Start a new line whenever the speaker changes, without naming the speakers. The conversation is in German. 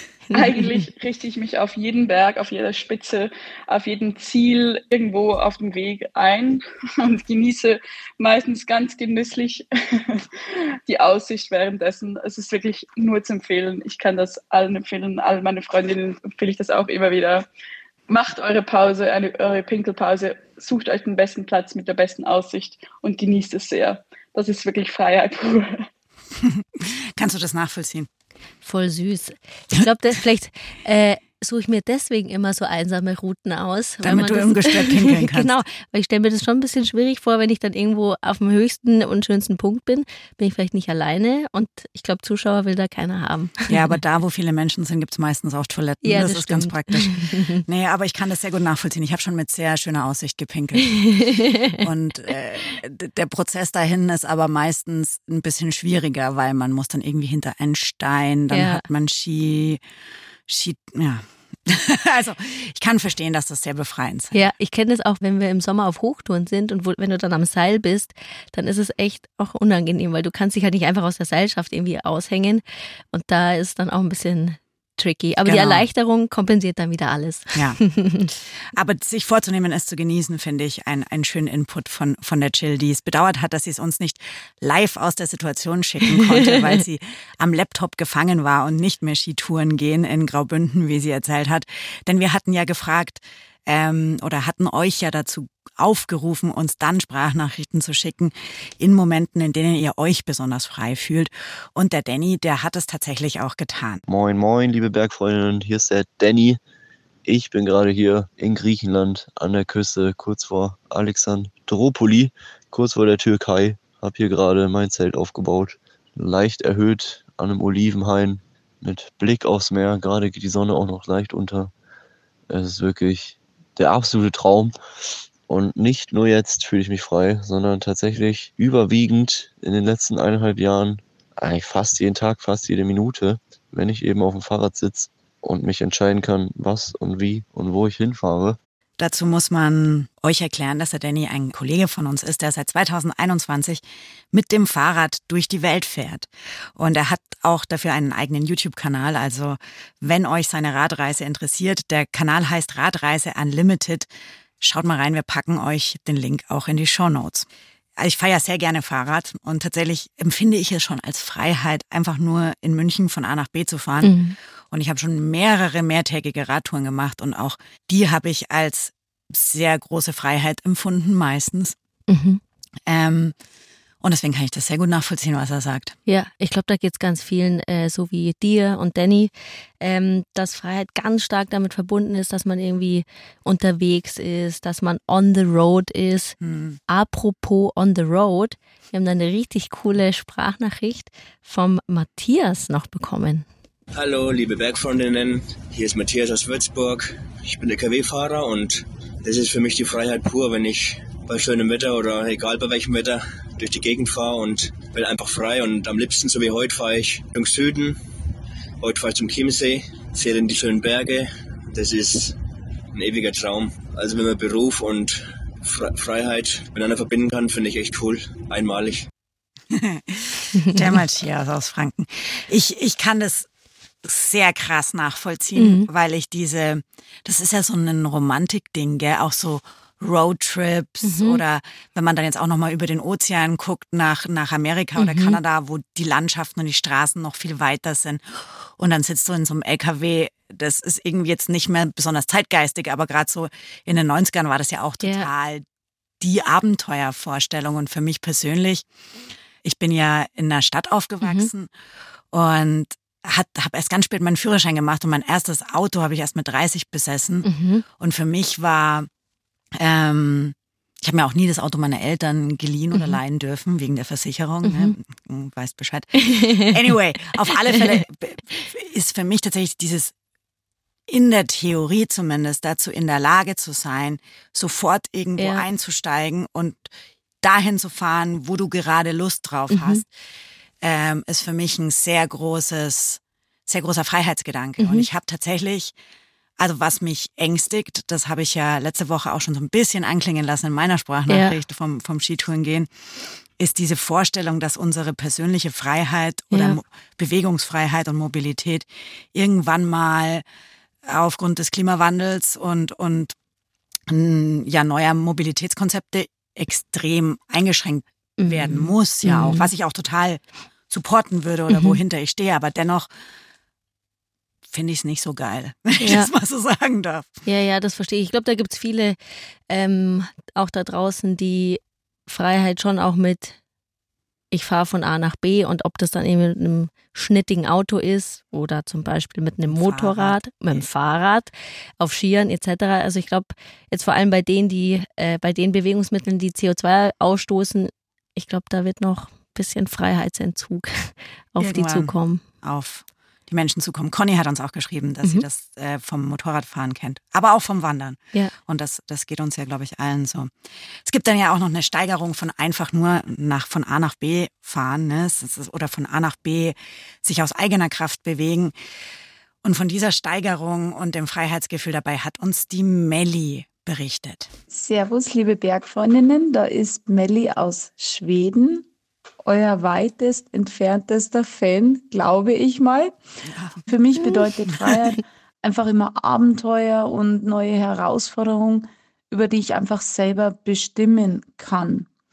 Eigentlich richte ich mich auf jeden Berg, auf jeder Spitze, auf jedem Ziel irgendwo auf dem Weg ein und genieße meistens ganz genüsslich die Aussicht währenddessen. Es ist wirklich nur zu empfehlen. Ich kann das allen empfehlen, all meine Freundinnen empfehle ich das auch immer wieder. Macht eure Pause, eine, eure Pinkelpause, sucht euch den besten Platz mit der besten Aussicht und genießt es sehr. Das ist wirklich Freiheit pur.
Kannst du das nachvollziehen?
Voll süß. Ich glaube, das vielleicht äh, suche ich mir deswegen immer so einsame Routen aus.
Damit du
das-
ungestört pinkeln kannst.
genau, weil ich stelle mir das schon ein bisschen schwierig vor, wenn ich dann irgendwo auf dem höchsten und schönsten Punkt bin, bin ich vielleicht nicht alleine und ich glaube, Zuschauer will da keiner haben.
Ja, aber da, wo viele Menschen sind, gibt's meistens auch Toiletten.
Ja,
das,
das
ist ganz
stimmt.
praktisch. Nee, aber ich kann das sehr gut nachvollziehen. Ich habe schon mit sehr schöner Aussicht gepinkelt. Und äh, der Prozess dahin ist aber meistens ein bisschen schwieriger, weil man muss dann irgendwie hinter einen Stein, dann
Ja.
hat man Ski, Ski, ja. Also ich kann verstehen, dass das sehr befreiend ist.
Ja, ich kenne das auch, wenn wir im Sommer auf Hochtouren sind und wo, wenn du dann am Seil bist, dann ist es echt auch unangenehm, weil du kannst dich halt nicht einfach aus der Seilschaft irgendwie aushängen und da ist dann auch ein bisschen tricky. Aber die
Genau.
Erleichterung kompensiert dann wieder alles.
Ja. Aber sich vorzunehmen, es zu genießen, finde ich ein, einen schönen Input von, von der Chill, die es bedauert hat, dass sie es uns nicht live aus der Situation schicken konnte, weil sie am Laptop gefangen war und nicht mehr Skitouren gehen in Graubünden, wie sie erzählt hat. Denn wir hatten ja gefragt, ähm, oder hatten euch ja dazu aufgerufen, uns dann Sprachnachrichten zu schicken in Momenten, in denen ihr euch besonders frei fühlt. Und der Danny, der hat es tatsächlich auch getan.
Moin, moin, liebe Bergfreundinnen, hier ist der Danny. Ich bin gerade hier in Griechenland an der Küste, kurz vor Alexandropoli, kurz vor der Türkei. Habe hier gerade mein Zelt aufgebaut. Leicht erhöht an einem Olivenhain mit Blick aufs Meer. Gerade geht die Sonne auch noch leicht unter. Es ist wirklich der absolute Traum. Und nicht nur jetzt fühle ich mich frei, sondern tatsächlich überwiegend in den letzten eineinhalb Jahren, eigentlich fast jeden Tag, fast jede Minute, wenn ich eben auf dem Fahrrad sitze und mich entscheiden kann, was und wie und wo ich hinfahre.
Dazu muss man euch erklären, dass der Danny ein Kollege von uns ist, der seit 2021 mit dem Fahrrad durch die Welt fährt. Und er hat auch dafür einen eigenen YouTube-Kanal. Also wenn euch seine Radreise interessiert, der Kanal heißt Radreise Unlimited. Schaut mal rein, wir packen euch den Link auch in die Show Notes. Also ich fahre ja sehr gerne Fahrrad und tatsächlich empfinde ich es schon als Freiheit, einfach nur in München von A nach B zu fahren. Mhm. Und ich habe schon mehrere mehrtägige Radtouren gemacht und auch die habe ich als sehr große Freiheit empfunden, meistens. Mhm. Ähm, und deswegen kann ich das sehr gut nachvollziehen, was er sagt.
Ja, ich glaube, da geht es ganz vielen, äh, so wie dir und Danny, ähm, dass Freiheit ganz stark damit verbunden ist, dass man irgendwie unterwegs ist, dass man on the road ist. Hm. Apropos on the road, wir haben da eine richtig coole Sprachnachricht vom Matthias noch bekommen.
Hallo, liebe Bergfreundinnen, hier ist Matthias aus Würzburg. Ich bin der KW-Fahrer und das ist für mich die Freiheit pur, wenn ich bei schönem Wetter oder egal bei welchem Wetter durch die Gegend fahre und bin einfach frei. Und am liebsten, so wie heute, fahre ich Richtung Süden. Heute fahre ich zum Chiemsee, sehe dann die schönen Berge. Das ist ein ewiger Traum. Also wenn man Beruf und Freiheit miteinander verbinden kann, finde ich echt cool. Einmalig.
Der Matthias aus Franken. Ich, ich kann das sehr krass nachvollziehen, mhm. weil ich diese, das ist ja so ein Romantik-Ding, gell, auch so Roadtrips mhm. oder wenn man dann jetzt auch nochmal über den Ozean guckt nach, nach Amerika oder mhm. Kanada, wo die Landschaften und die Straßen noch viel weiter sind. Und dann sitzt du in so einem LKW, das ist irgendwie jetzt nicht mehr besonders zeitgeistig, aber gerade so in den 90ern war das ja auch total ja. die Abenteuervorstellung. Und für mich persönlich, ich bin ja in der Stadt aufgewachsen mhm. und habe erst ganz spät meinen Führerschein gemacht und mein erstes Auto habe ich erst mit 30 besessen. Mhm. Und für mich war ähm, ich habe mir auch nie das Auto meiner Eltern geliehen oder mhm. leihen dürfen, wegen der Versicherung. Ne? Mhm. Ne? Weißt Bescheid. Anyway, auf alle Fälle ist für mich tatsächlich dieses in der Theorie zumindest dazu in der Lage zu sein, sofort irgendwo ja. einzusteigen und dahin zu fahren, wo du gerade Lust drauf mhm. hast, ähm, ist für mich ein sehr großes, sehr großer Freiheitsgedanke. Und mhm. ich habe tatsächlich also was mich ängstigt, das habe ich ja letzte Woche auch schon so ein bisschen anklingen lassen in meiner Sprachnachricht ja. vom, vom Skitourengehen, ist diese Vorstellung, dass unsere persönliche Freiheit oder ja. Bewegungsfreiheit und Mobilität irgendwann mal aufgrund des Klimawandels und, und ja, neuer Mobilitätskonzepte extrem eingeschränkt mhm. werden muss, ja auch, mhm. was ich auch total supporten würde oder mhm. wohinter ich stehe, aber dennoch finde ich es nicht so geil, wenn ich ja. das mal so sagen darf.
Ja, ja, das verstehe ich. Ich glaube, da gibt es viele ähm, auch da draußen, die Freiheit schon auch mit ich fahre von A nach B und ob das dann eben mit einem schnittigen Auto ist oder zum Beispiel mit einem Motorrad, Fahrrad. mit dem Fahrrad, auf Skiern etc. Also ich glaube, jetzt vor allem bei denen, die, äh, bei den Bewegungsmitteln, die CO2 ausstoßen, ich glaube, da wird noch ein bisschen Freiheitsentzug auf Irgendwann die zukommen.
Auf die Menschen zukommen. Conny hat uns auch geschrieben, dass mhm. sie das äh, vom Motorradfahren kennt, aber auch vom Wandern. Ja. Und das, das geht uns ja, glaube ich, allen so. Es gibt dann ja auch noch eine Steigerung von einfach nur nach, von A nach B fahren ne? Ist, oder von A nach B sich aus eigener Kraft bewegen. Und von dieser Steigerung und dem Freiheitsgefühl dabei hat uns die Melli berichtet.
Servus, liebe Bergfreundinnen, da ist Melli aus Schweden euer weitest entferntester Fan, glaube ich mal. Für mich bedeutet Freiheit einfach immer Abenteuer und neue Herausforderungen, über die ich einfach selber bestimmen kann.